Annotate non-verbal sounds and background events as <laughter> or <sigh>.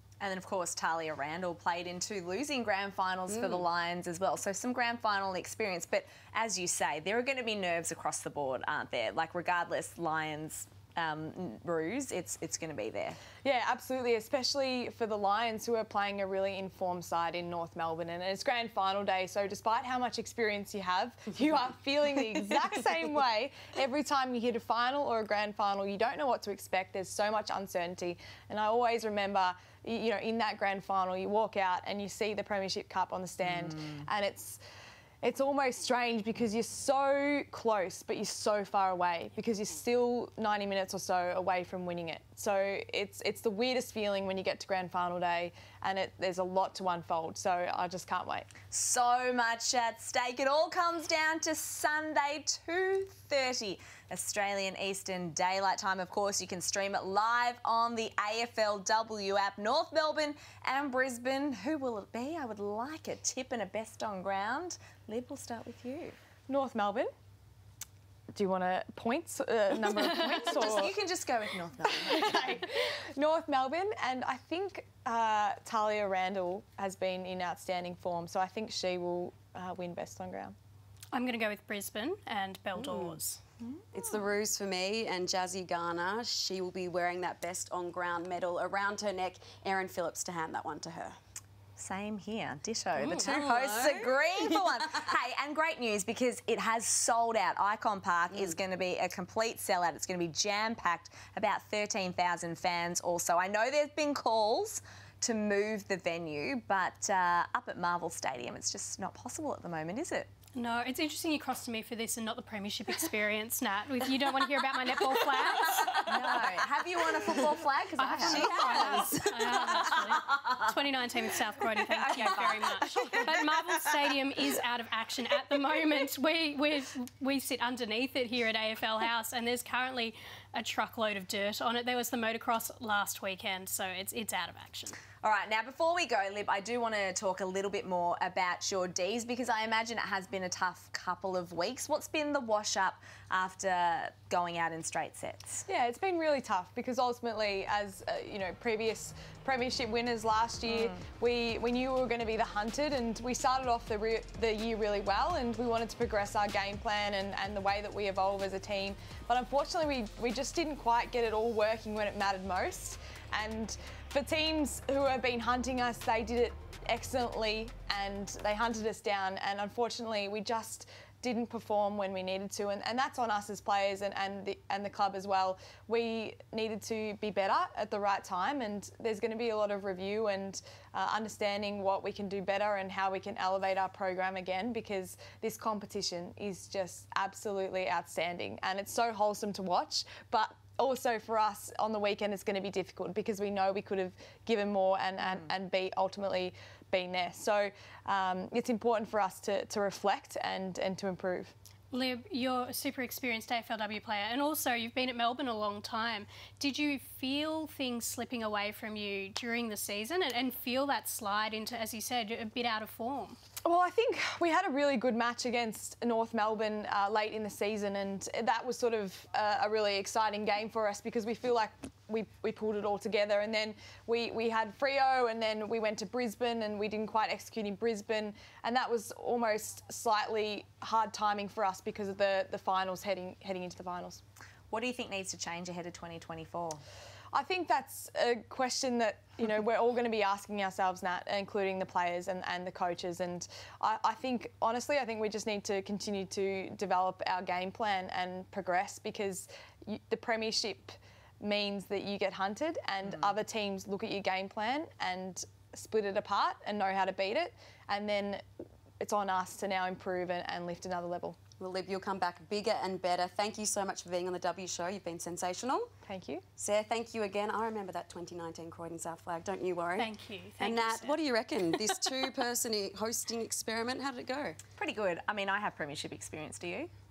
And then, of course, Tahlia Randall played in two losing grand finals for the Mm. Lions as well. So, some grand final experience. But as you say, there are going to be nerves across the board, aren't there? Like, regardless, Lions, um, Roos, it's, it's going to be there. Yeah, absolutely, especially for the Lions who are playing a really informed side in North Melbourne. And it's grand final day, so despite how much experience you have, <laughs> you are feeling the exact same way every time you hit a final or a grand final. You don't know what to expect, there's so much uncertainty. And I always remember, you know, in that grand final, you walk out and you see the Premiership Cup on the stand, and it's it's almost strange because you're so close, but you're so far away because you're still 90 minutes or so away from winning it. So it's it's the weirdest feeling when you get to grand final day, and it, there's a lot to unfold. So I just can't wait. So much at stake. It all comes down to Sunday, 2.30 Australian Eastern Daylight Time. Of course, you can stream it live on the AFLW app. North Melbourne and Brisbane. Who will it be? I would like a tip and a best on ground. Lib, we'll start with you. North Melbourne. Do you want a points uh, number of points <laughs> or Just- you can just go with North Melbourne. <laughs> okay. North Melbourne, and I think uh, Tahlia Randall has been in outstanding form, so I think she will uh, win best on ground. I'm going to go with Brisbane and Belle Dawes. It's the Roos for me and Jazzy Garner. She will be wearing that best on ground medal around her neck. Erin Phillips to hand that one to her. Same here, ditto. the Mm, two hello. hosts agree for once. <laughs> hey, and great news because it has sold out. Icon Park is Mm. going to be a complete sellout. It's going to be jam packed. About 13,000 fans also. I know there's been calls to move the venue, but uh, up at Marvel Stadium, it's just not possible at the moment, is it? No, it's interesting you crossed to me for this and not the premiership experience, Nat. If you don't want to hear about my netball flags. <laughs> No. Have you won a football flag? Because I, have. She has. I have, actually. 2019 with South Croydon, thank you very much. But Marvel Stadium is out of action at the moment. We, we, we sit underneath it here at AFL House, and there's currently a truckload of dirt on it. There was the motocross last weekend, so it's, it's out of action. All right, now before we go, Lib, I do want to talk a little bit more about your D's because I imagine it has been a tough couple of weeks. What's been the wash up after going out in straight sets? Yeah, it's been really tough because ultimately, as uh, you know, previous premiership winners last year, we we knew we were going to be the hunted, and we started off the re- the year really well, and we wanted to progress our game plan and, and the way that we evolve as a team. But unfortunately, we we just didn't quite get it all working when it mattered most. And for teams who have been hunting us, they did it excellently, and they hunted us down. And unfortunately, we just didn't perform when we needed to, and, and that's on us as players and, and, the, and the club as well. We needed to be better at the right time, and there's going to be a lot of review and uh, understanding what we can do better and how we can elevate our program again because this competition is just absolutely outstanding and it's so wholesome to watch. But also for us on the weekend it's going to be difficult because we know we could have given more and, and, and be ultimately been there. So um, it's important for us to, to reflect and, and to improve. Lib, you're a super experienced AFLW player, and also you've been at Melbourne a long time. Did you feel things slipping away from you during the season and, and feel that slide into, as you said, a bit out of form? Well, I think we had a really good match against North Melbourne uh, late in the season, and that was sort of uh, a really exciting game for us because we feel like we, we pulled it all together. And then we, we had Frio, and then we went to Brisbane, and we didn't quite execute in Brisbane, and that was almost slightly hard timing for us because of the, the finals heading heading into the finals. What do you think needs to change ahead of 2024? I think that's a question that you know we're all going to be asking ourselves, Nat, including the players and, and the coaches. And I, I think honestly, I think we just need to continue to develop our game plan and progress because you, the premiership means that you get hunted, and mm. other teams look at your game plan and split it apart and know how to beat it, and then it's on us to now improve and, and lift another level. Well, Lib, you'll come back bigger and better. Thank you so much for being on the W Show. You've been sensational. Thank you. Sarah, thank you again. I remember that 2019 Croydon South flag. Don't you worry. Thank you. Thank and Nat, Sarah. what do you reckon? This two-person <laughs> hosting experiment, how did it go? Pretty good. I mean, I have premiership experience. Do you?